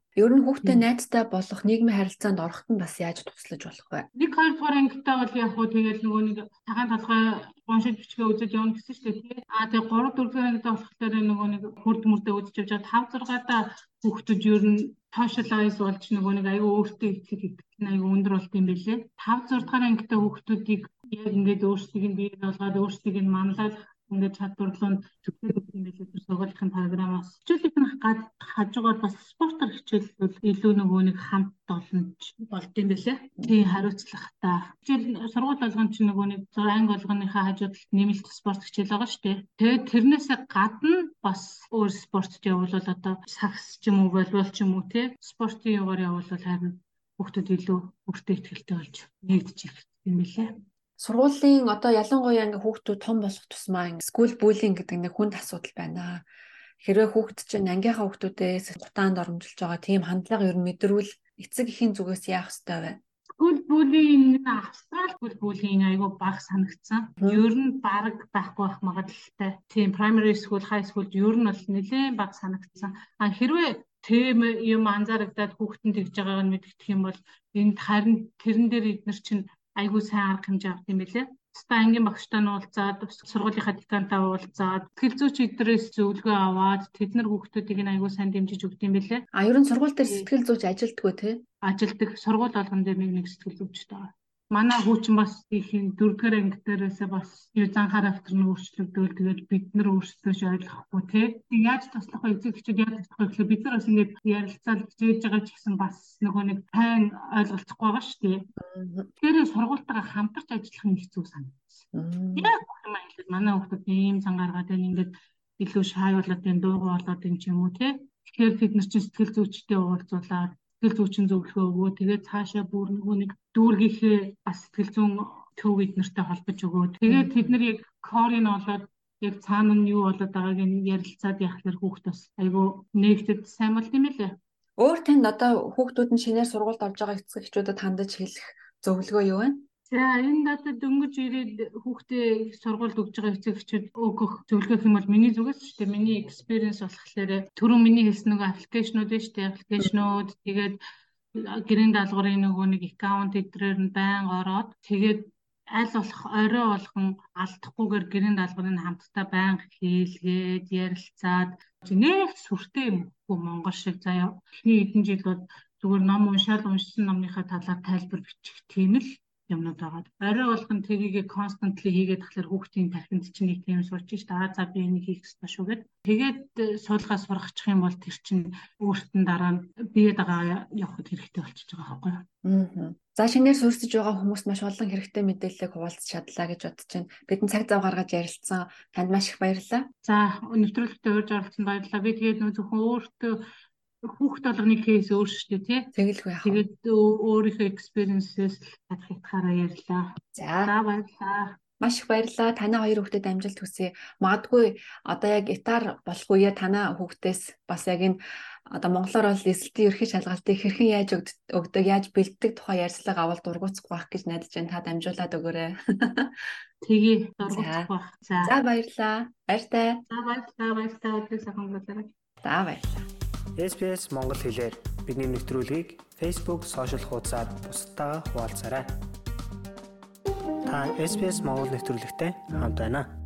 Ер нь хүүхдээ найзтай болох нийгмийн харилцаанд ороход нь бас яаж туслаж болох вэ? Нэг хоёр дугаар ангитай бол яг хуу тэгэл нөгөө нэг цагаан толгой уншиж бичгээ үзэж явна гэсэн шүү дээ. Аа тэгээ 3 4 дугаар ангитай болохоор нөгөө нэг хурд мөрдөө үзэж явж байгаа 5 6 даа хүүхдүүд ер нь socialize болж нөгөө нэг аюу өөртөө итгэх нь аюу өндөр болт юм бэлээ. 5 6 дугаар ангитай хүүхдүүдийг яг ингээд өөрсдийг нь бий болгоод өөрсдийг нь манлайлах ингээд чадварлуунд зөвхөн юм билээ тэр сургуулийн програмаас. Хичээлийнх нь гад хажуугаар бас спортоор хичээлбэл илүү нөгөө нэг хамт олонч болд юм билээ. Тийм хариуцлагатай. Хичээл сургууль болгон чинь нөгөө нэг анги болгоныхаа хажууд нэмэлт спорт хичээл байгаа шүү дээ. Тэгээд тэрнээсээ гадна бас өөр спортт явуулвал одоо сакс ч юм уу волейбол ч юм уу тий спортын югаар явуулвал харин хүүхдүүд илүү өөртөө ихтэй болж нэгдэж ирэх юм билээ. Сургуулийн одоо ялангуяа ингээ хүүхдүүд том болох тусмаа скул буллинг гэдэг нэг хүнд асуудал байна. Хэрвээ хүүхд чинь ангийнхаа хүүхдүүдээс гутаанд оромжилж байгаа тийм хандлага ер нь мэдрвэл эцэг эхийн зүгээс яах ёстой вэ? Скул буллинг австрал скул буллинг айгүй бага санагдсан. Ер нь баг байхгүй байх магадлалтай. Тийм primary school, high school ер нь бол нэлээд бага санагдсан. А хэрвээ тийм юм анзаарагдаад хүүхдэнд тэгж байгааг нь мэдгдэх юм бол энд харин тэрэн дээр эднэр чинь айгүй сайн арга хэмжээ авт юм билээ. Ста ангийн багштай нь уулзаад сургуулийнхаа декантай уулзаад сэтгэл зүйч эдрээс зөвлөгөө аваад тэд нар хүүхдүүдийг нь айгүй сайн дэмжиж өгд юм билээ. А ер нь сургууль дээр сэтгэл зүйч ажилтгүй те? Ажилдаг сургууль болгон дээр нэг нэг сэтгэл зүйчтэй байгаа манай хүүчин бас их дөрөвдүгээр анги дээрээсээ бас юзан характер нь өөрчлөгдөөл тэгээд бид нар өөрсдөөш ойлгохгүй тий. Яаж туслах вэ эцэг эхчүүд яаж туслах вэ гэхлээр бид нар бас ингээд ярилцаад хичээж байгаа ч гэсэн бас нөгөө нэг тайн ойлголцохгүй байгаа шүү дээ тэгэхээр сургуультайгаа хамтарч ажиллах нь хэцүү санагдсан яг юм хэлээд манай хүүхдүүд ийм цан гаргаад байна ингээд илүү шай болоод энэ дуугаа болоод энэ ч юм уу тий. Тэгэхээр бид нар чинь сэтгэл зүйчтэй уулзуулаад сэтгэл зүйчин зөвлөгөө өгөө. Тэгээд цаашаа бүр нөгөө нэг дүүргийнхээ бас сэтгэл зүйн төв эднэртэй холбож өгөө. Тэгээд тэд нар яг корын олоод яг цаана нь юу болоод байгааг нь ярилцаад яхахлаар хүүхд бас айгүй нэгтэд сайн болд юм лээ. Өөр танд одоо хүүхдүүд нь шинээр сургуульд орж байгаа эцэг эхчүүдэд хандаж хэлэх зөвлөгөө юу вэ? За энэ надад дөнгөж ирээд хүүхдээ сургуульд өгж байгаа эцэг эхчүүд өгөх зөвлөгөө юм бол миний зүгээс ч тийм миний экспириенс болохоор түрүүн миний хэлсэн нөгөө аппликейшнүүд шүү дээ. Аппликейшнүүд тэгээд гэрийн даалгаврын нөгөө нэг аккаунт эдрээр нь байн ороод тэгээд аль болох орой болгон алдахгүйгээр гэрийн даалгаврын хамтдаа байнга хийлгээд ярилцаад. Нэг сүртэй юм уу Монгол шиг? Заяа. Эхний хэдэн жил бол зүгээр ном уншаал уншсан номныхаа талаар тайлбар бичих тийм л юмнууд байгаа. Орой болгон тэрийгэ constantly хийгээд тахлаар хүүхдийн тархинд чинь нэг тийм сурч ш та за би энийг хийх ёстой шүү гэд. Тэгээд суулгаас сургачих юм бол тэр чинь өөртөө дараа нь бие дагаа явахд хэрэгтэй болчихж байгаа байхгүй юу? Аа. За шинээр суурьсаж байгаа хүмүүст маш олон хэрэгтэй мэдээллийг хуваалцах чадлаа гэж бодож байна. Бидний цаг зав гаргаж ярилцсан танд маш их баярлалаа. За нэвтрүүлэгтээ урьж оролцсон баярлалаа. Би тэгээд нөө зөвхөн өөртөө хүүхд болгоны кейс өөр шүү дээ тий. Тэгэлгүй яах. Тэгээд өөрийнхөө экспириенсээс татах ятгаараа ярьлаа. За баярлалаа. Маш их баярлалаа. Танай хоёр хүүхдэд амжилт хүсье. Магадгүй одоо яг итар болох үе танай хүүхдээс бас яг энэ одоо монголоор бол эсэлтийн ерхий шалгалтыг хэрхэн яаж өгдөг, яаж бэлддэг тухай ярьцлага авал дургуцах байх гэж найдаж байна. Та дамжуулаад өгөөрэй. Тэгээ дургуцах байх. За. Баярлалаа. Баяртай. За баярлалаа. Баяртай. Өдрийг сайхан өнгөрүүлээрэй. За баярлалаа. SBS Монгол хэлээр бидний нэвтрүүлгийг Facebook сошиал хуудасаар бусдаа хуваалцаарай. Та SBS Монгол нэвтрүүлэгтэй хамт байна.